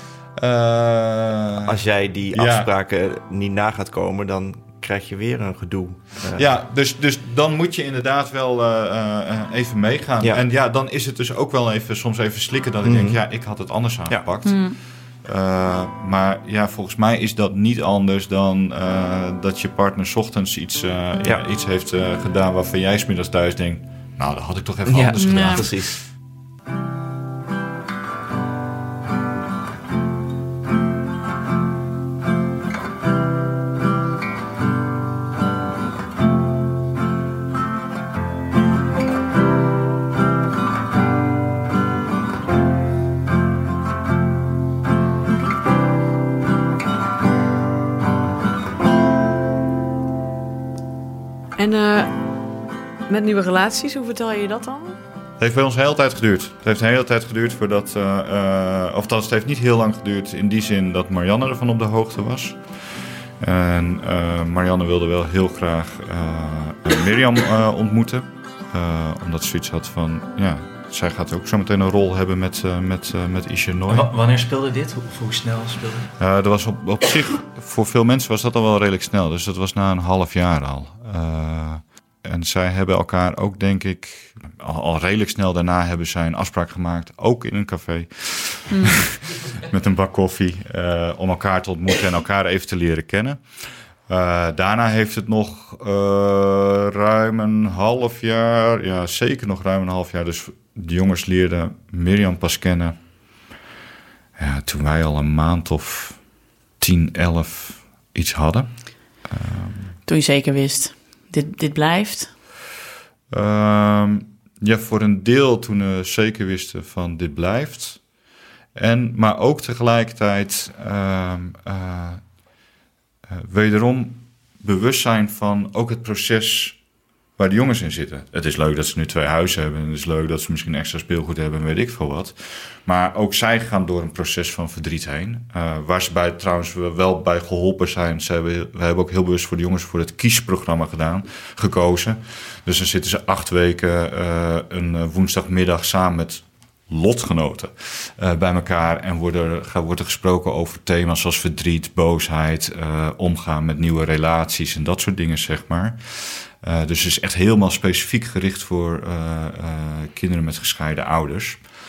als jij die afspraken niet na gaat komen, dan krijg je weer een gedoe. Uh, ja, dus, dus dan moet je inderdaad wel uh, uh, even meegaan. Ja. En ja, dan is het dus ook wel even soms even slikken dat ik denk, mhm. ja, ik had het anders aangepakt. Ja. Mm. Maar ja, volgens mij is dat niet anders dan dat je partner ochtends iets, ja. iets heeft gedaan waarvan jij smiddags thuis denkt, nou, dat had ik toch even anders gedaan. Ja, precies. Nieuwe relaties, hoe vertel je dat dan? Het heeft bij ons hele tijd geduurd. Het heeft een hele tijd geduurd voordat. Uh, uh, of het heeft niet heel lang geduurd in die zin dat Marianne ervan op de hoogte was. En uh, Marianne wilde wel heel graag Mirjam ontmoeten. omdat ze iets had van. Ja, zij gaat ook zo meteen een rol hebben met, met, met Isha Noy. wanneer speelde dit? Hoe, hoe snel speelde het? dat was op, op zich, voor veel mensen was dat al wel redelijk snel. Dus dat was na een half jaar al. En zij hebben elkaar ook, denk ik, al, redelijk snel daarna hebben zij een afspraak gemaakt, ook in een café, mm. met een bak koffie, uh, om elkaar te ontmoeten en elkaar even te leren kennen. Uh, daarna heeft het nog uh, ruim een half jaar, ja zeker nog ruim een half jaar. Dus de jongens leerden Mirjam pas kennen. Ja, toen wij al een maand of 10, 11 iets hadden. toen je zeker wist dit, dit blijft? Ehm, ja, voor een deel toen we zeker wisten van dit blijft. En, maar ook tegelijkertijd uh, uh, wederom bewust zijn van ook het proces waar de jongens in zitten. Het is leuk dat ze nu twee huizen hebben. En het is leuk dat ze misschien extra speelgoed hebben en weet ik veel wat. Maar ook zij gaan door een proces van verdriet heen. Uh, waar ze bij trouwens wel bij geholpen zijn. Ze we hebben ook heel bewust voor de jongens voor het kiesprogramma gedaan, gekozen. Dus dan zitten ze acht weken uh, een woensdagmiddag samen met lotgenoten bij elkaar en worden, wordt er gesproken over thema's zoals verdriet, boosheid, omgaan met nieuwe relaties en dat soort dingen, zeg maar. Uh, dus het is echt helemaal specifiek gericht voor kinderen met gescheiden ouders.